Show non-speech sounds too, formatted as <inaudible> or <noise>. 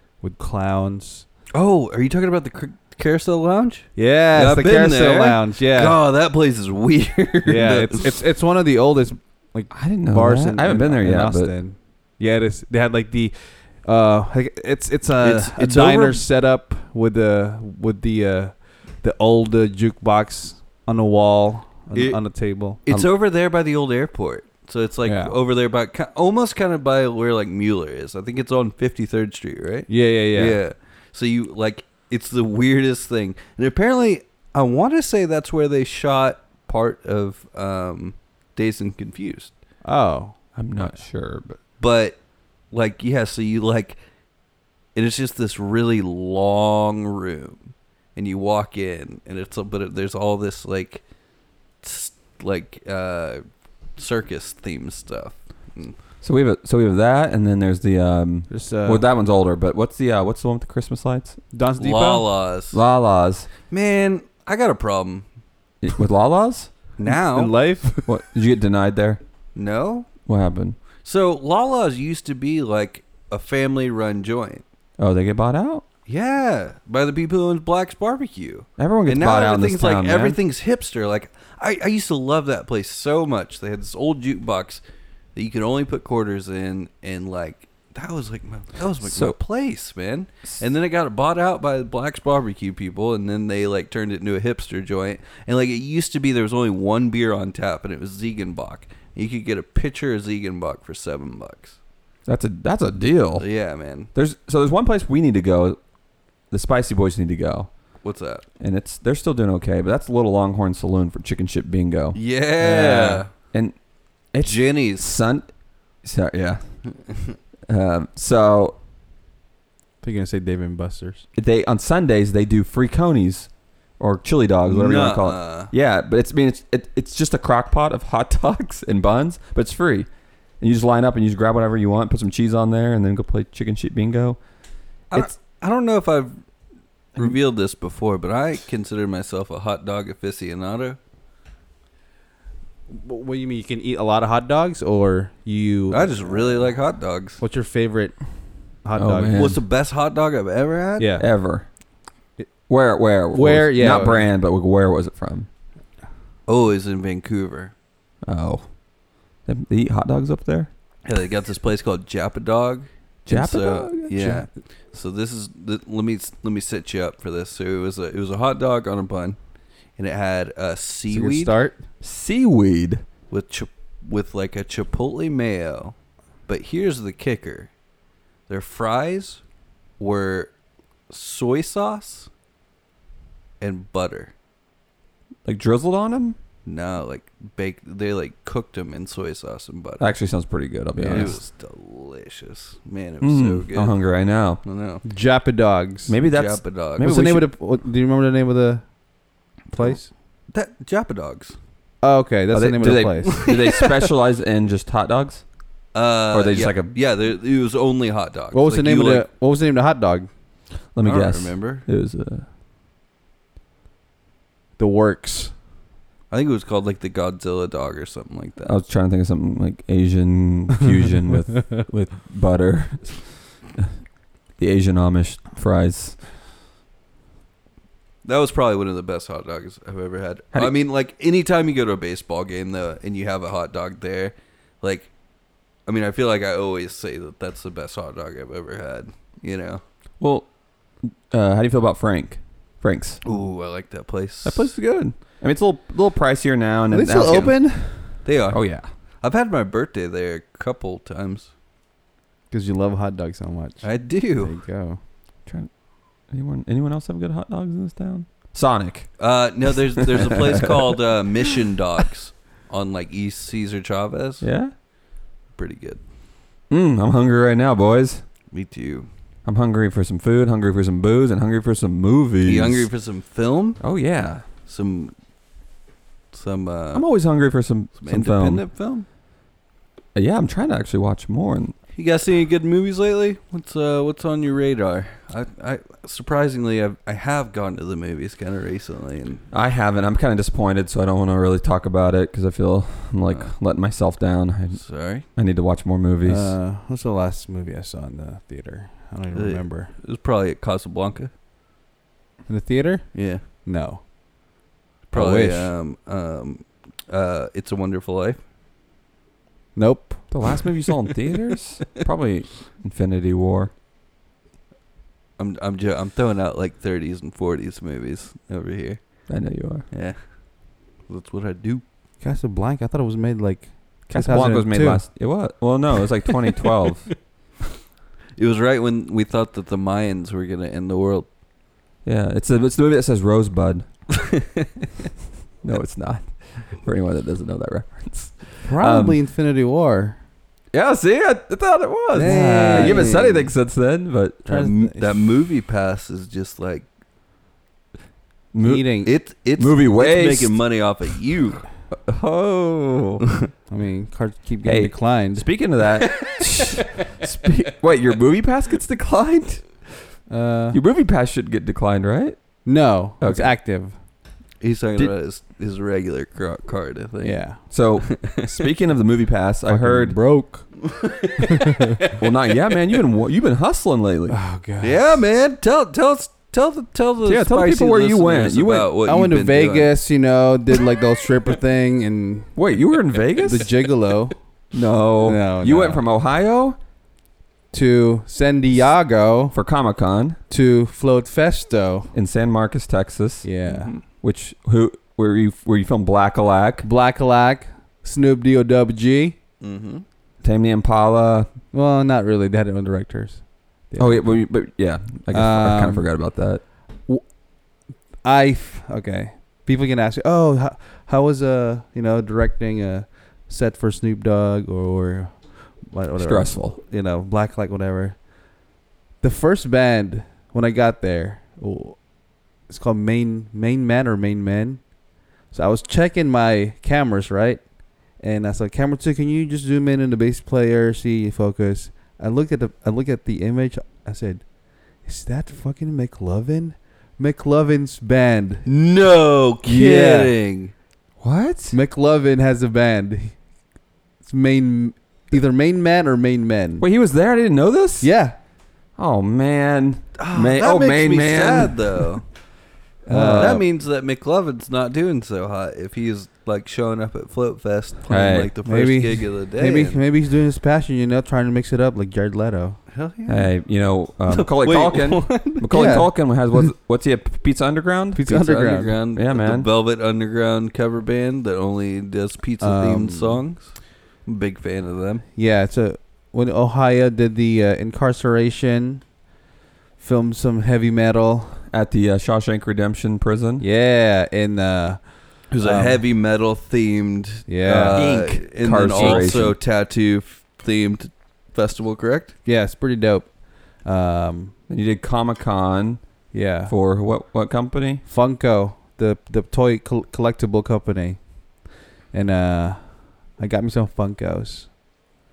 with clowns. Oh, are you talking about the cr- Carousel Lounge? Yeah, Yeah, I've it's the been Carousel there. Lounge. Yeah, God, that place is <laughs> weird. yeah. <laughs> it's, it's it's one of the oldest I didn't know. bars. that. In, I haven't been there in yet, but Austin. yeah, it is. They had like the, uh, like, it's it's a, It's- a it's diner over- set up with the with the uh, the old uh, jukebox on the wall on, It- on the table. Um, It's over there by the old airport. So it's like Yeah. over there by ki- almost kind of by where like Mueller is. I think it's on 53rd Street, right? yeah, yeah, yeah, So you like it's the weirdest thing. And apparently I want to say that's where they shot part of um Dazed and Confused. Oh, I'm not sure. But But like yeah, so you like and it's just this really long room and you walk in and it's a but it- there's all this like s- like uh circus theme stuff. And So we have a, so we have that, and then there's the um. Just uh, well, that one's older, but what's the uh, what's the one with the Christmas lights? Don's Depot. Lala's. Lalas. Man, I got a problem Y- With Lalas? now. in life. <laughs> What did you get denied there? no. What happened? So Lala's used to be like a family-run joint. Oh, they get bought out. Yeah, by the people who owns Black's Barbecue. Everyone gets and now bought out in this everything's town, like man. everything's hipster. Like I, I used to love that place so much. They had this old jukebox that you could only put quarters in, and like that was like my that was like my So- place, man. And then it got bought out by Black's Barbecue people, and then they like turned it into a hipster joint. And like it used to be, there was only one beer on tap, and it was Ziegenbach. You could get a pitcher of Ziegenbach for seven bucks. That's a that's a deal. So, yeah, man. There's so there's one place we need to go. The Spicy Boys need to go, What's that? and it's they're still doing okay, but that's Little Longhorn Saloon for chicken chip bingo. Yeah, and it's Jenny's. Sun. So, yeah. um, so They're gonna say Dave and Buster's. they on Sundays they do free conies or chili dogs, whatever you want to call it. Nuh-uh. Yeah, but it's I mean it's it, it's just a crock pot of hot <laughs> dogs and buns, but it's free. And you just line up and you just grab whatever you want, put some cheese on there, and then go play chicken shit bingo. I don't- It's- I don't know if I've revealed this before, but I consider myself a hot dog aficionado. What do you mean? You can eat a lot of hot dogs, or you? I just really like hot dogs. What's your favorite hot Oh, dog? man. What's the best hot dog I've ever had? Yeah. Ever. Where where what Where- was- yeah. not brand, but where was it from? Oh, it's in Vancouver. Oh, they, they eat hot dogs up there. Yeah, they got this place called Japa Dog. And Japa so- dog? uh, Yeah. So this is th- let me let me set you up for this. So it was a it was a hot dog on a bun, and it had uh, So you can seaweed start. Seaweed. with chip with like a chipotle mayo. But here's the kicker: their fries were soy sauce and butter. Like drizzled on them. No, like baked. They like cooked them in soy sauce and butter. Actually, sounds pretty good. I'll be Yeah. it honest. was delicious, man. It was so Mm, good. I'm hungry right now. I know. Japa dogs. Maybe that's Japa dogs. maybe What's we the name of the? What, do you remember the name of the place? that Japa dogs. Oh, okay, that's Are the they- name do of the they- <laughs> place. Do they specialize in just hot dogs? Uh, Or they just yeah, like a- yeah. There, it was only hot dogs. What was the Like, name you, of the? like- What was the name of the hot dog? Let me I don't guess. Remember, It was uh, The Works. I think it was called like the Godzilla dog or something like that. I was trying to think of something like Asian fusion with with butter. <laughs> the Asian Amish fries. That was probably one of the best hot dogs I've ever had. How do I you- mean, like anytime you go to a baseball game though, and you have a hot dog there, like, I mean, I feel like I always say that that's the best hot dog I've ever had. You know, Well, uh, how do you feel about Frank? Frank's. ooh, I like that place. That place is good. I mean, it's a little little pricier now, and Are they it's still now it's getting- open? They are. Oh yeah. I've had my birthday there a couple times. Because you love hot dogs so much. I <laughs> There do. you go. Trying, anyone anyone else have good hot dogs in this town? Sonic. Uh, no, there's there's a place called uh, Mission Dogs on like East Caesar Chavez. Yeah. Pretty good. Mm, I'm hungry right now, boys. Me too. I'm hungry for some food, hungry for some booze, and hungry for some movies. You hungry for some film? oh yeah. Some some uh, I'm always hungry for some some some, film. independent film? Uh, Yeah, I'm trying to actually watch more. And You guys seen any good movies lately? What's uh what's on your radar? I, I surprisingly I've, I have gone to the movies kind of recently and I haven't. I'm kind of disappointed, so I don't want to really talk about it because I feel I'm like Uh. letting myself down. I, sorry I need to watch more movies. Uh, what's the last movie I saw in the theater? I don't even Uh, remember. it was probably at Casablanca. In the theater? Yeah, No. probably wish. um um uh It's a Wonderful Life. Nope. the last movie you saw in <laughs> theaters? Probably Infinity War. I'm I'm jo- I'm throwing out like 30s and 40s movies over here. I know you are. Yeah, that's what I do. Casablanca. I thought it was made like. Casablanca was made 2002. last. It was. Well, no, it was like <laughs> 2012. It was right when we thought that the Mayans were gonna end the world. yeah, it's the it's the movie that says <laughs> Rosebud. no, it's not. For anyone that doesn't know that reference. Probably Infinity War. Yeah, see, I, I thought it was. Hey. You haven't said anything since then, but That, m- that movie pass is just like mo- Eating. it it's Movie it's waste. <laughs> making money off of you. Oh. <laughs> I mean, cards keep getting Hey. declined. Speaking of that, spe- wait, your movie pass gets declined? Uh, Your movie pass should get declined, right? no, it's Okay. active. He's talking Did- about his, his regular cro- card, I think. Yeah, So, speaking of the movie pass, I Fucking heard. broke. <laughs> Well, not yeah, man. You've been wa- you've been hustling <sighs> lately. <laughs> Oh god. Yeah, man. Tell tell us tell the tell the Yeah, tell the spicy people where you went. listeners You went- about what I you've went to been doing. Vegas, you know, did like the <laughs> old stripper thing and Wait, you were in Vegas? the gigolo <laughs> no, No, You no. went from Ohio to San Diego for Comic Con to Float Festo. in San Marcos, Texas. Yeah. Mm-hmm. Which who where you where you filmed Black Alack, Black Alack, Snoop D-O-W-G. Mm-hmm. Tame Impala. Well, not really. They had own directors. Yeah. Oh yeah, but, but yeah, I, guess I kind Um, of forgot about that. I f- okay. People can ask, oh, how, how was uh you know directing a set for Snoop Dogg or, or what- whatever Stressful. you know Black Light whatever. The first band when I got there, w- it's called Main Main Man or Main Men. So I was checking my cameras right, and I said, camera two, can you just zoom in in the bass player, see focus? I looked at the I looked at the image. I said, is that fucking McLovin? McLovin's band. No Yeah. kidding. What? McLovin has a band. It's main, either main man or main men. Wait, he was there. I didn't know this. Yeah. Oh man. Oh, Ma- that oh, makes main me man. sad <laughs> though. Uh, that means that McLovin's not doing so hot if he's like showing up at Float Fest playing Hey, like the first maybe- gig of the day. Maybe and- maybe he's doing his passion, you know, trying to mix it up like Jared Leto. Hell yeah. Hey, you know uh, Macaulay Wait, Culkin. Macaulay Yeah. Culkin has what's, what's he at Pizza Underground? Pizza Underground. Yeah, man. The Velvet Underground cover band that only does pizza themed Um, songs. I'm a big fan of them. Yeah, it's a when Ohio did the uh, incarceration, filmed some heavy metal. at the uh, Shawshank Redemption prison. Yeah, and uh, It was a um, heavy metal themed, Yeah. uh, Ink and then also incarceration. tattoo themed festival. Correct? yeah, it's pretty dope. Um, And you did Comic Con yeah, for what what company? Funko, the the toy col- collectible company, and uh, I got me some Funkos.